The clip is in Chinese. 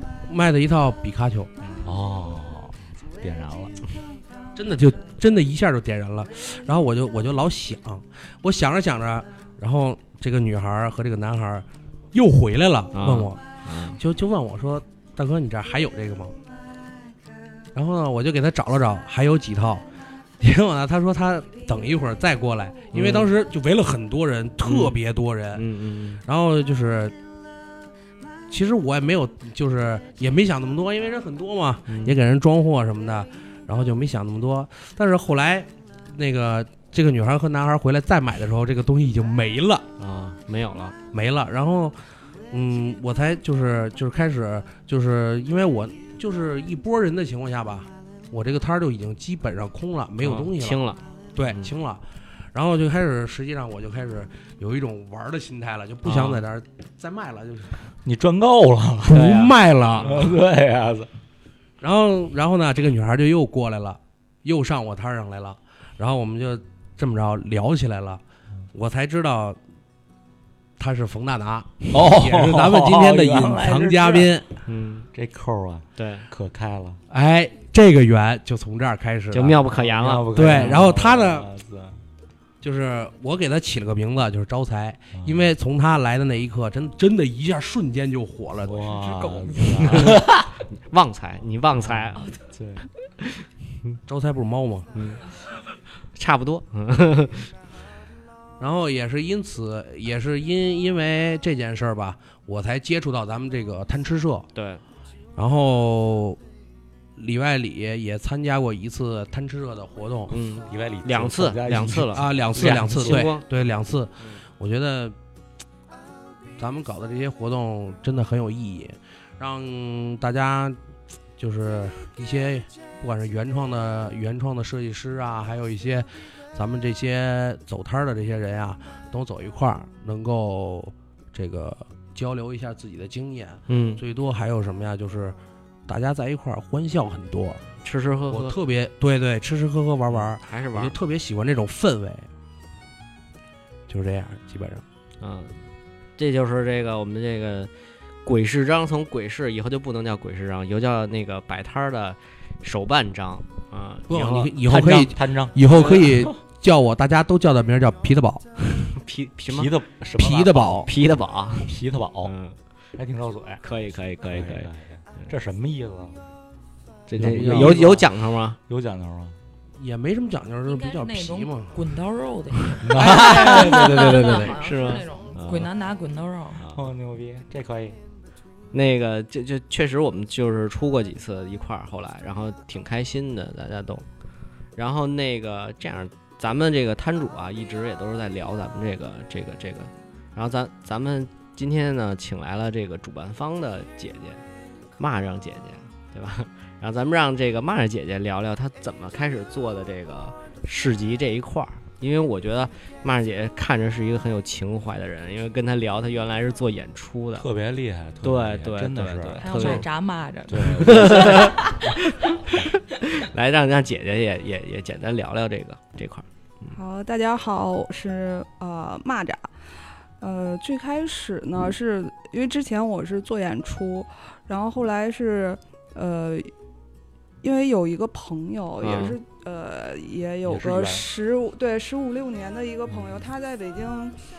卖的一套比卡丘，哦，点燃了，真的就真的一下就点燃了，然后我就我就老想，我想着想着，然后这个女孩儿和这个男孩儿又回来了，啊问我。啊就就问我说：“大哥，你这儿还有这个吗？”然后呢，我就给他找了找，还有几套。结果呢，他说他等一会儿再过来，因为嗯当时就围了很多人，特别多人。嗯嗯然后就是，其实我也没有，就是也没想那么多，因为人很多嘛，嗯，也给人装货什么的，然后就没想那么多。但是后来，那个这个女孩和男孩回来再买的时候，这个东西已经没了。啊没有了。没了。然后，嗯，我才就是就是开始就是因为我就是一波人的情况下吧，我这个摊儿就已经基本上空了，没有嗯啊东西了，清了，对，嗯清了。然后就开始，实际上我就开始有一种玩儿的心态了，就不想在这儿再卖 了，就是你赚够了。不对啊卖了。对呀、然后，然后呢，这个女孩就又过来了，又上我摊儿上来了，然后我们就这么着聊起来了，嗯我才知道她是冯大拿，哦也是咱们今天的隐原来是藏 嘉这样。宾。嗯，这扣啊，对，可开了，哎，这个缘就从这儿开始了就妙不可言了。妙不可言对然后他呢哇塞，就是我给他起了个名字，就是招财，因为从他来的那一刻，真真的一下瞬间就火了。哇旺财，你旺财，塞，对，招财不是猫吗？差不多。嗯然后也是因此，也是因因为这件事儿吧，我才接触到咱们这个贪吃社，对，然后里外里也参加过一次贪吃社的活动嗯，里外里两次，两次了。啊，两次两两次，次对光对两次嗯，我觉得咱们搞的这些活动真的很有意义，让大家就是一些不管是原创的原创的设计师啊，还有一些咱们这些走摊儿的这些人啊，都走一块儿，能够这个交流一下自己的经验，嗯，最多还有什么呀？就是大家在一块儿欢笑很多，吃吃喝嗯我喝特别对对吃吃喝喝玩玩儿，还是我玩就儿。特别喜欢这种氛围，就是这样，基本上。嗯，这就是这个我们这个鬼市章，从鬼市以后就不能叫鬼市章，以后叫那个摆摊儿的手办章啊。不以后你以后可以摊张以后可以 叫我，大家都叫的名儿叫皮特宝，皮皮皮的什么皮的宝，皮的宝，皮的宝，嗯，还挺绕嘴。可以可以可以哎可以，，这什么意思啊？这有这有有有讲头吗？有讲究吗？也没什么讲究，就是比较皮嘛。 哎滚刀肉的，对对对对对对，好像是吗啊那种鬼难打滚刀肉。哦，牛逼，这可以。那个就就确实我们就是出过几次一块儿，后来然后挺开心的，大家都。然后那个这样，咱们这个摊主啊，一直也都是在聊咱们这个这个这个。然后咱咱们今天呢，请来了这个主办方的姐姐，蚂蚱姐姐，对吧？然后咱们让这个蚂蚱姐姐聊聊她怎么开始做的这个市集这一块儿，因为我觉得蚂蚱姐姐看着是一个很有情怀的人，因为跟她聊，她原来是做演出的，特别厉害，特别对厉害对真的对是，对哎还有特别卖炸蚂蚱，对，来让让姐姐也也也简单聊聊这个这块儿。好，大家好，我是呃蚂蚱。呃，最开始呢，是因为之前我是做演出，然后后来是呃，因为有一个朋友也嗯是、呃，也有也是个原十五对十五六年的一个朋友，他在北京，